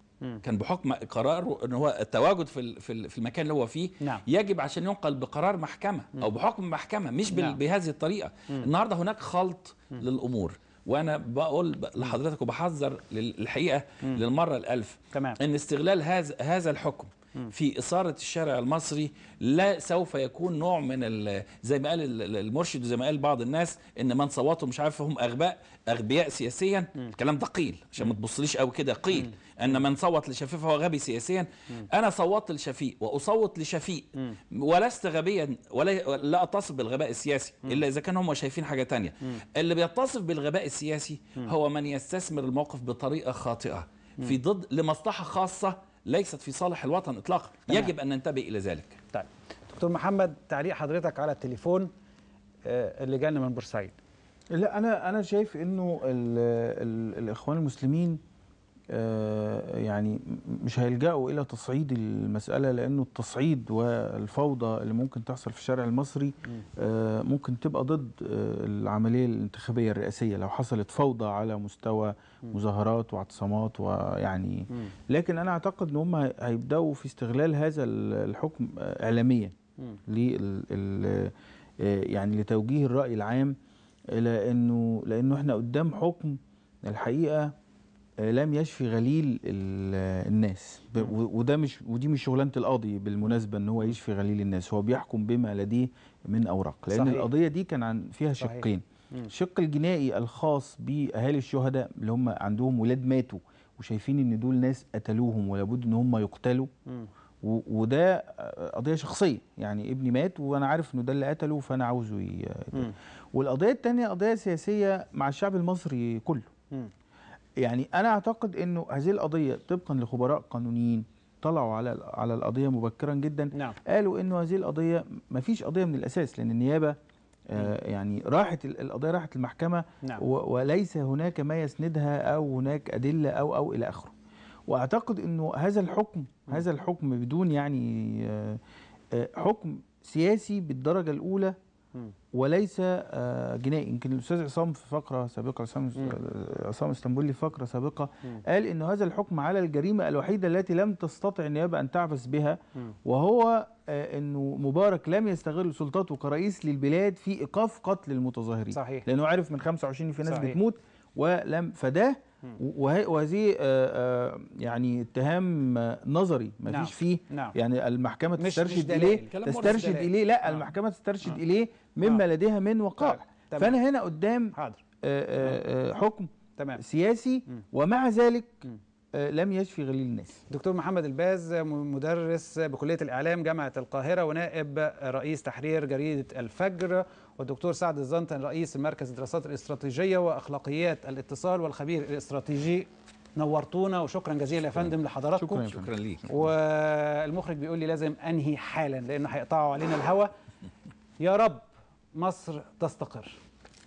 كان بحكم قرار إن هو التواجد في في ال- في المكان اللي هو فيه نعم. يجب عشان ينقل بقرار محكمة أو بحكم محكمة مش نعم. بهذه الطريقة. النهارده هناك خلط للأمور. وأنا بقول لحضرتك وبحذر الحقيقة للمرة الألف تمام. إن استغلال هذا هذا الحكم في إثارة الشارع المصري لا سوف يكون نوع من زي ما قال ال- ال- المرشد وزي ما قال بعض الناس إن من صوتوا مش عارف هم اغباء أغبياء سياسيا. الكلام ده قيل عشان ما تبصليش قوي كده قيل إن من صوت لشفيق فهو غبي سياسيا. أنا صوتت لشفيق وأصوت لشفيق. ولست غبيا ولا لا أتصف بالغباء السياسي إلا إذا كانوا هم شايفين حاجة تانية. اللي بيتصف بالغباء السياسي هو من يستثمر الموقف بطريقة خاطئة في ضد لمصلحة خاصة ليست في صالح الوطن اطلاقا. تمام. يجب أن ننتبه إلى ذلك. طيب. دكتور محمد تعليق حضرتك على التليفون آه، اللي جانا من بورسعيد. لا أنا أنا شايف إنه ال ال الإخوان المسلمين يعني م- مش هيلجأوا إلى تصعيد المسألة لأنه التصعيد والفوضى اللي ممكن تحصل في الشارع المصري آه، ممكن تبقى ضد آه، العملية الانتخابية الرئاسية لو حصلت فوضى على مستوى مظاهرات واعتصامات ويعني لكن أنا أعتقد إن هم هي- هيبدأوا في استغلال هذا ال- الحكم آه، اعلاميا لل آه، يعني لتوجيه الرأي العام إلى إنه لأنه إحنا قدام حكم الحقيقة آه، لم يشفي غليل ال- الناس. وده مش ودي مش شغلانة القاضي بالمناسبة إن هو يشفي غليل الناس. هو بيحكم بما لديه من أوراق. لأن صحيح. القضية دي كان عن فيها صحيح. شقين. الشق الجنائي الخاص بأهالي الشهداء اللي هم عندهم ولاد ماتوا وشايفين إن دول ناس قتلوهم ولابد إن هم يقتلوا. و- وده آه، قضية شخصية. يعني ابني مات وأنا عارف إنه ده اللي قتله فأنا عاوزه. والقضية الثانية قضية سياسية مع الشعب المصري كله. مم. يعني أنا أعتقد إنه هذه القضية طبقا لخبراء قانونيين طلعوا على على القضية مبكرا جدا نعم. قالوا إنه هذه القضية ما فيش قضية من الأساس لأن النيابة آه يعني راحت ال- القضية راحت المحكمة نعم. وليس هناك ما يسندها أو هناك أدلة أو أو إلى آخره وأعتقد إنه هذا الحكم هذا الحكم بدون يعني آه، آه، حكم سياسي بالدرجة الأولى. وليس آه، جنائي. يمكن الأستاذ عصام في فقرة سابقة عصام عصام اسطنبولي في فقرة سابقة قال انه هذا الحكم على الجريمة الوحيدة التي لم تستطع النيابة أن تعبث بها وهو آه، انه مبارك لم يستغل سلطته كرئيس للبلاد في إيقاف قتل المتظاهرين. صحيح. لأنه عرف من 25 في ناس صحيح. بتموت ولم فده وهذه آه، آه، يعني اتهام نظري ما نعم. فيش فيه نعم. يعني المحكمة مش- مش تسترشد دلائل. اليه تسترشد. إليه لا آه. المحكمة تسترشد إليه مما آه. لديها من وقائع طيب. تمام. فأنا هنا قدام حاضر آه، آه، حكم تمام سياسي ومع ذلك لم يشفي غليل الناس. دكتور محمد الباز مدرس بكلية الإعلام جامعة القاهرة ونائب رئيس تحرير جريدة الفجر والدكتور سعد الزنطن رئيس مركز الدراسات الاستراتيجية وأخلاقيات الاتصال والخبير الاستراتيجي. نورتونا وشكرا جزيلا يا فندم لحضراتكم. شكرا. شكرا ليك. والمخرج بيقول لي لازم أنهي حالا لأنه هيقطعوا علينا الهوا. يا رب مصر تستقر.